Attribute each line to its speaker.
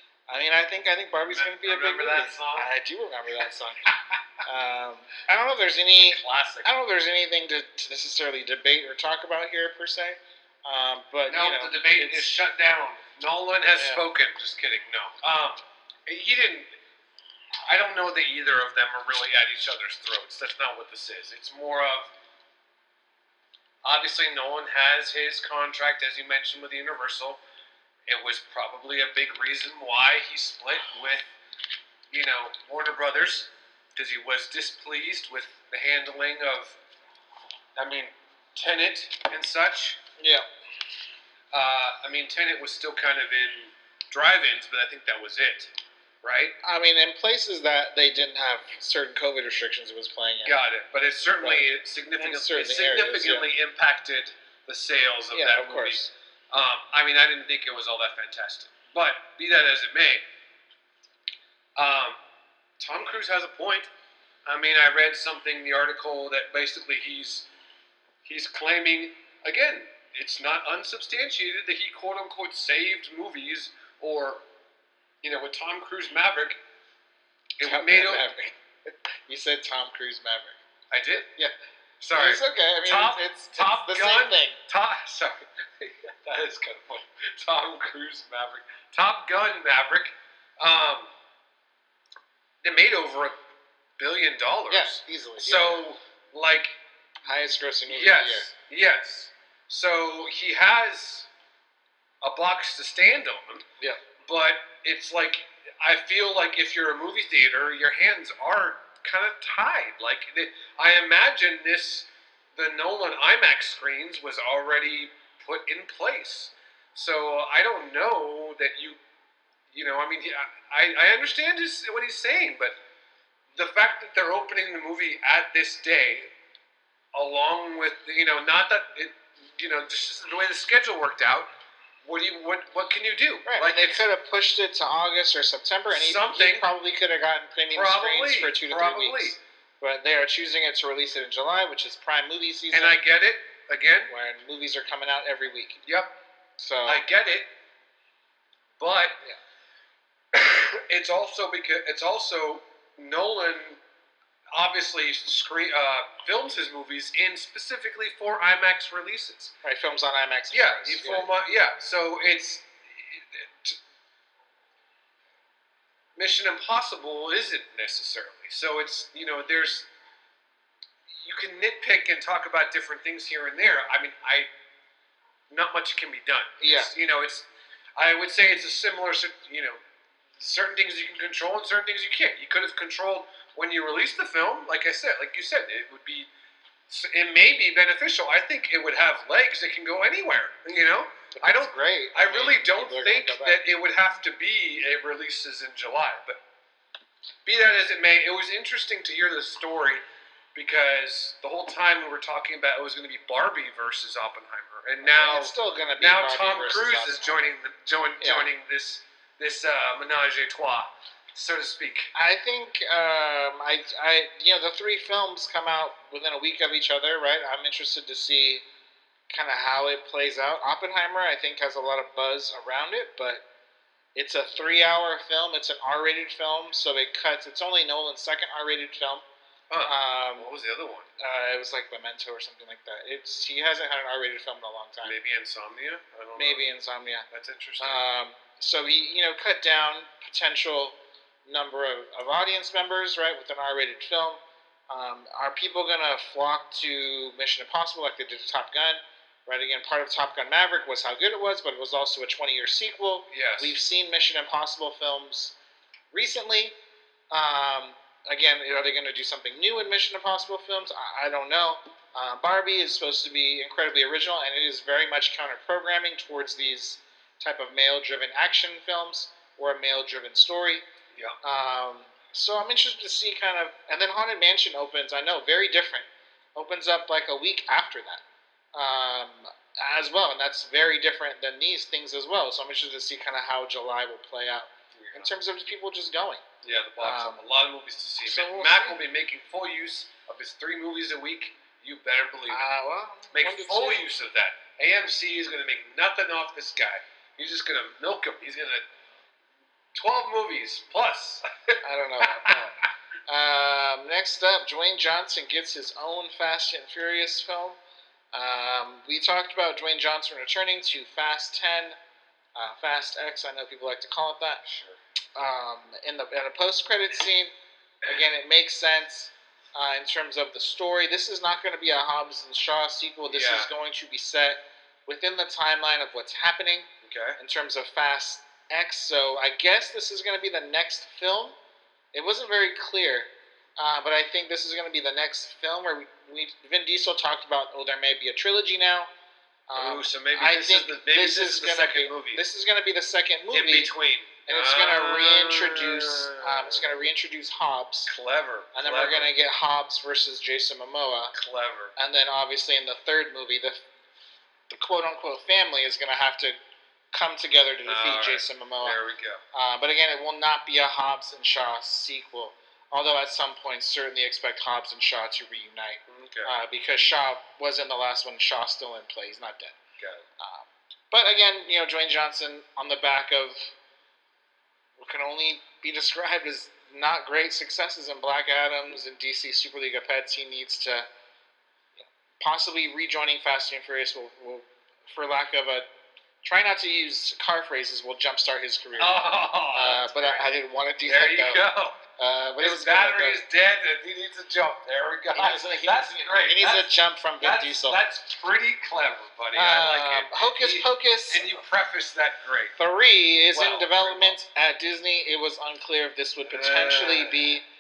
Speaker 1: I mean, I think I think Barbie's going to be a big movie.
Speaker 2: that song?
Speaker 1: I do remember that song. um, I don't know if there's any.
Speaker 2: Classic.
Speaker 1: I don't know if there's anything to, to necessarily debate or talk about here per se, um, but
Speaker 2: No,
Speaker 1: you know,
Speaker 2: the debate is shut down. Nolan has
Speaker 1: Yeah.
Speaker 2: spoken. Just kidding. No. Um, he didn't. I don't know that either of them are really at each other's throats. That's not what this is. It's more of. Obviously, Nolan has his contract, as you mentioned, with Universal. It was probably a big reason why he split with, you know, Warner Brothers, because he was displeased with the handling of, I mean, Tenet and such.
Speaker 1: yeah,
Speaker 2: Uh, I mean, Tenet was still kind of in drive-ins, but I think that was it, right?
Speaker 1: I mean, in places that they didn't have certain COVID restrictions, it was playing in.
Speaker 2: Got it. But it certainly
Speaker 1: Right.
Speaker 2: significantly, it
Speaker 1: areas,
Speaker 2: significantly impacted the sales of
Speaker 1: Yeah,
Speaker 2: that
Speaker 1: of
Speaker 2: movie.
Speaker 1: course.
Speaker 2: Um, I mean, I didn't think it was all that fantastic. But be that as it may, um, Tom Cruise has a point. I mean, I read something, the article that basically he's he's claiming again, it's not unsubstantiated that he quote unquote saved movies or you know, with Tom Cruise Maverick, it
Speaker 1: Top
Speaker 2: made
Speaker 1: Gun
Speaker 2: o-
Speaker 1: you said Tom Cruise Maverick.
Speaker 2: I did.
Speaker 1: Yeah.
Speaker 2: Sorry.
Speaker 1: it's okay. I mean,
Speaker 2: Top-
Speaker 1: it's, it's
Speaker 2: Top
Speaker 1: the
Speaker 2: Gun?
Speaker 1: same thing.
Speaker 2: Top, sorry, that is kind of funny. Tom Cruise Maverick, Top Gun Maverick. Um, they made over a billion dollars.
Speaker 1: Yes, easily.
Speaker 2: So,
Speaker 1: yeah.
Speaker 2: like,
Speaker 1: highest grossing movie
Speaker 2: yes,
Speaker 1: of the year.
Speaker 2: yes. So he has a box to stand on.
Speaker 1: Yeah.
Speaker 2: But it's like I feel like if you're a movie theater, your hands are kind of tied. Like the, I imagine this, the Nolan IMAX screens was already put in place. So I don't know that you, you know, I mean, I I understand his, what he's saying, but the fact that they're opening the movie at this day, along with you know, not that it, you know, just the way the schedule worked out. What do you what what can you do?
Speaker 1: Right.
Speaker 2: Like
Speaker 1: they could have pushed it to August or September, and he, he probably could have gotten premium
Speaker 2: probably
Speaker 1: screens for two to
Speaker 2: probably.
Speaker 1: three weeks. But they are choosing it to release it in July, which is prime movie season,
Speaker 2: And I get it again.
Speaker 1: when movies are coming out every week.
Speaker 2: Yep,
Speaker 1: So
Speaker 2: I get it, but it's also because it's also Nolan obviously screen uh, films his movies in specifically for IMAX releases.
Speaker 1: right, films on IMAX.
Speaker 2: Yeah, film on- yeah. So it's it, Mission Impossible isn't necessarily. So it's you know there's you can nitpick and talk about different things here and there. I mean, I not much can be done.
Speaker 1: Yeah.
Speaker 2: You know, it's I would say it's a similar you know certain things you can control and certain things you can't. You could have controlled when you release the film, like I said, like you said, it would be it may be beneficial. I think it would have legs that can go anywhere. You know. I don't-
Speaker 1: great.
Speaker 2: I really
Speaker 1: mean,
Speaker 2: don't
Speaker 1: people are gonna
Speaker 2: think that it would have to be it releases in July. But be that as it may, it was interesting to hear the story because the whole time we were talking about it was going to be Barbie versus Oppenheimer, and now
Speaker 1: it's still going to be
Speaker 2: now
Speaker 1: Barbie
Speaker 2: Tom Cruise is joining the join,
Speaker 1: Yeah.
Speaker 2: joining this this uh, menage a trois, so to speak.
Speaker 1: I think um, I, I, you know, the three films come out within a week of each other, right? I'm interested to see kind of how it plays out. Oppenheimer, I think, has a lot of buzz around it, but it's a three-hour film. It's an R-rated film, so it cuts. It's only Nolan's second R-rated film.
Speaker 2: Huh.
Speaker 1: Um,
Speaker 2: what was the other one?
Speaker 1: uh, it was like Memento or something like that. It's he hasn't had an R-rated film in a long time.
Speaker 2: Maybe Insomnia. I don't
Speaker 1: Maybe
Speaker 2: know.
Speaker 1: Insomnia.
Speaker 2: That's interesting.
Speaker 1: Um, so he, you know, cut down potential number of, of audience members, right, with an R-rated film. Um, are people gonna flock to Mission Impossible like they did to Top Gun? Right. Again, part of Top Gun Maverick was how good it was, but it was also a 20-year sequel.
Speaker 2: yes.
Speaker 1: We've seen Mission Impossible films recently. Um, again, are they going to do something new in Mission Impossible films? I, I don't know. Uh, Barbie is supposed to be incredibly original, and it is very much counter programming towards these type of male-driven action films or a male-driven story.
Speaker 2: Yeah.
Speaker 1: Um, so I'm interested to see kind of, and then Haunted Mansion opens. I know, very different. Opens up like a week after that, um, as well, and that's very different than these things as well. So I'm interested to see kind of how July will play out in terms of people just going.
Speaker 2: Yeah, the box
Speaker 1: Um.
Speaker 2: A lot of movies to see.
Speaker 1: so we'll
Speaker 2: Mac
Speaker 1: see.
Speaker 2: will be making full use of his three movies a week. You better believe it.
Speaker 1: Uh, well,
Speaker 2: Make full use of that. AMC is going to make nothing off this guy. He's just going to milk him. He's going to 12 movies plus.
Speaker 1: I don't know about that. Um, next up, Dwayne Johnson gets his own Fast and Furious film. Um, we talked about Dwayne Johnson returning to Fast 10, uh, Fast X, I know people like to call it that.
Speaker 2: Sure.
Speaker 1: Um, in the in a post credit scene, again, it makes sense uh, in terms of the story. This is not going to be a Hobbs and Shaw sequel. This
Speaker 2: Yeah.
Speaker 1: is going to be set within the timeline of what's happening
Speaker 2: Okay.
Speaker 1: in terms of Fast X. So I guess this is going to be the next film. It wasn't very clear, uh, but I think this is going to be the next film where we, we Vin Diesel talked about. Oh, there may be a trilogy now. Um,
Speaker 2: Ooh, so maybe
Speaker 1: I
Speaker 2: this is the, maybe
Speaker 1: this,
Speaker 2: this, is the
Speaker 1: gonna
Speaker 2: second
Speaker 1: be,
Speaker 2: movie.
Speaker 1: This is going to be the second movie in
Speaker 2: between.
Speaker 1: and it's going to reintroduce. Um, it's going to reintroduce Hobbs,
Speaker 2: Clever.
Speaker 1: and then
Speaker 2: clever,
Speaker 1: we're going to get Hobbs versus Jason Momoa,
Speaker 2: Clever.
Speaker 1: and then obviously in the third movie, the the quote unquote family is going to have to come together to defeat
Speaker 2: right.
Speaker 1: Jason Momoa.
Speaker 2: There we go.
Speaker 1: Uh, but again, it will not be a Hobbs and Shaw sequel. Although at some point, certainly expect Hobbs and Shaw to reunite
Speaker 2: Okay.
Speaker 1: uh, because Shaw was in the last one. Shaw's still in play; he's not dead.
Speaker 2: Got it.
Speaker 1: Um, but again, you know, Dwayne Johnson on the back of what can only be described as not great successes in Black Adams and DC Super League of Pets. He needs to possibly rejoining Fast and Furious will, will for lack of a try not to use car phrases will jumpstart his career.
Speaker 2: Oh,
Speaker 1: Uh, but. I, I didn't want to do
Speaker 2: there
Speaker 1: that.
Speaker 2: you
Speaker 1: though.
Speaker 2: go.
Speaker 1: Uh, but it
Speaker 2: His
Speaker 1: was
Speaker 2: battery is dead and he needs a jump. There we go.
Speaker 1: He needs, he
Speaker 2: that's
Speaker 1: needs-
Speaker 2: great.
Speaker 1: He needs
Speaker 2: that's,
Speaker 1: a jump from Vin
Speaker 2: that's,
Speaker 1: Diesel.
Speaker 2: that's pretty clever, buddy. I like
Speaker 1: Um,
Speaker 2: it.
Speaker 1: Hocus
Speaker 2: You-
Speaker 1: Pocus
Speaker 2: And you preface that great.
Speaker 1: three is
Speaker 2: Well,
Speaker 1: in development at Disney. It was unclear if this would potentially
Speaker 2: Uh.
Speaker 1: be